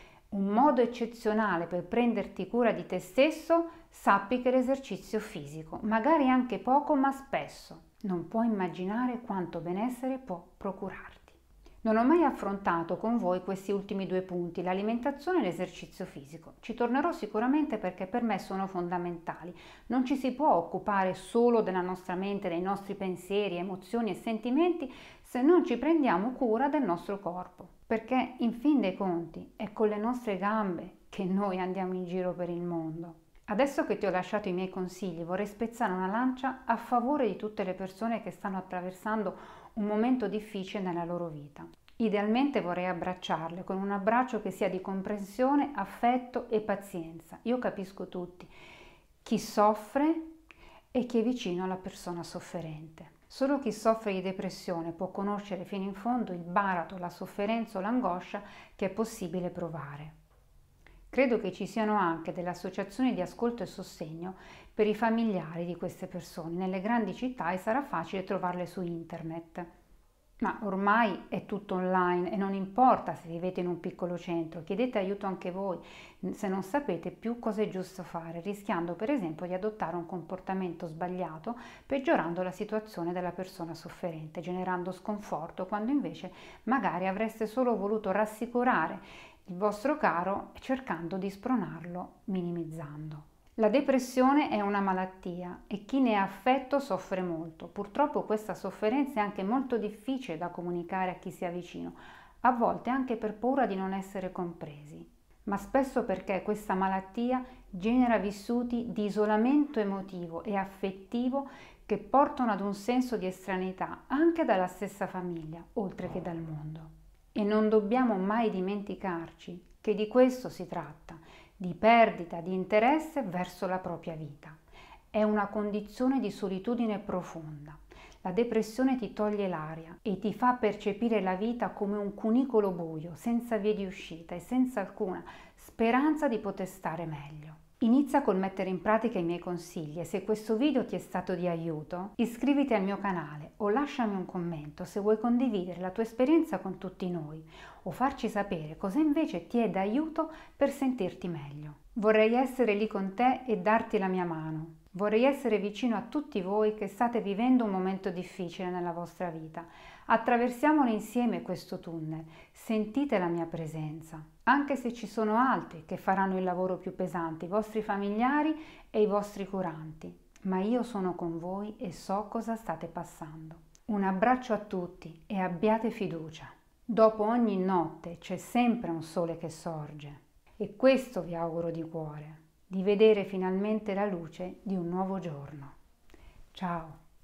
un modo eccezionale per prenderti cura di te stesso, sappi che l'esercizio fisico, magari anche poco ma spesso, non puoi immaginare quanto benessere può procurarti. Non ho mai affrontato con voi questi ultimi due punti, l'alimentazione e l'esercizio fisico. Ci tornerò sicuramente perché per me sono fondamentali. Non ci si può occupare solo della nostra mente, dei nostri pensieri, emozioni e sentimenti se non ci prendiamo cura del nostro corpo. Perché in fin dei conti è con le nostre gambe che noi andiamo in giro per il mondo. Adesso che ti ho lasciato i miei consigli, vorrei spezzare una lancia a favore di tutte le persone che stanno attraversando un momento difficile nella loro vita. Idealmente vorrei abbracciarle con un abbraccio che sia di comprensione, affetto e pazienza. Io capisco tutti, chi soffre e chi è vicino alla persona sofferente. Solo chi soffre di depressione può conoscere fino in fondo il baratro, la sofferenza o l'angoscia che è possibile provare. Credo che ci siano anche delle associazioni di ascolto e sostegno per i familiari di queste persone nelle grandi città e sarà facile trovarle su internet. Ma ormai è tutto online e non importa se vivete in un piccolo centro, chiedete aiuto anche voi se non sapete più cosa è giusto fare, rischiando per esempio di adottare un comportamento sbagliato, peggiorando la situazione della persona sofferente, generando sconforto, quando invece magari avreste solo voluto rassicurare il vostro caro cercando di spronarlo, minimizzando. La depressione è una malattia e chi ne è affetto soffre molto. Purtroppo questa sofferenza è anche molto difficile da comunicare a chi si è vicino, a volte anche per paura di non essere compresi, ma spesso perché questa malattia genera vissuti di isolamento emotivo e affettivo che portano ad un senso di estraneità anche dalla stessa famiglia, oltre che dal mondo. E non dobbiamo mai dimenticarci che di questo si tratta di perdita di interesse verso la propria vita. È una condizione di solitudine profonda. La depressione ti toglie l'aria e ti fa percepire la vita come un cunicolo buio, senza vie di uscita e senza alcuna speranza di poter stare meglio. Inizia col mettere in pratica i miei consigli e se questo video ti è stato di aiuto, iscriviti al mio canale o lasciami un commento se vuoi condividere la tua esperienza con tutti noi o farci sapere cosa invece ti è d'aiuto per sentirti meglio. Vorrei essere lì con te e darti la mia mano. Vorrei essere vicino a tutti voi che state vivendo un momento difficile nella vostra vita. Attraversiamolo insieme questo tunnel. Sentite la mia presenza anche se ci sono altri che faranno il lavoro più pesante, i vostri familiari e i vostri curanti. Ma io sono con voi e so cosa state passando. Un abbraccio a tutti e abbiate fiducia. Dopo ogni notte c'è sempre un sole che sorge. E questo vi auguro di cuore, di vedere finalmente la luce di un nuovo giorno. Ciao,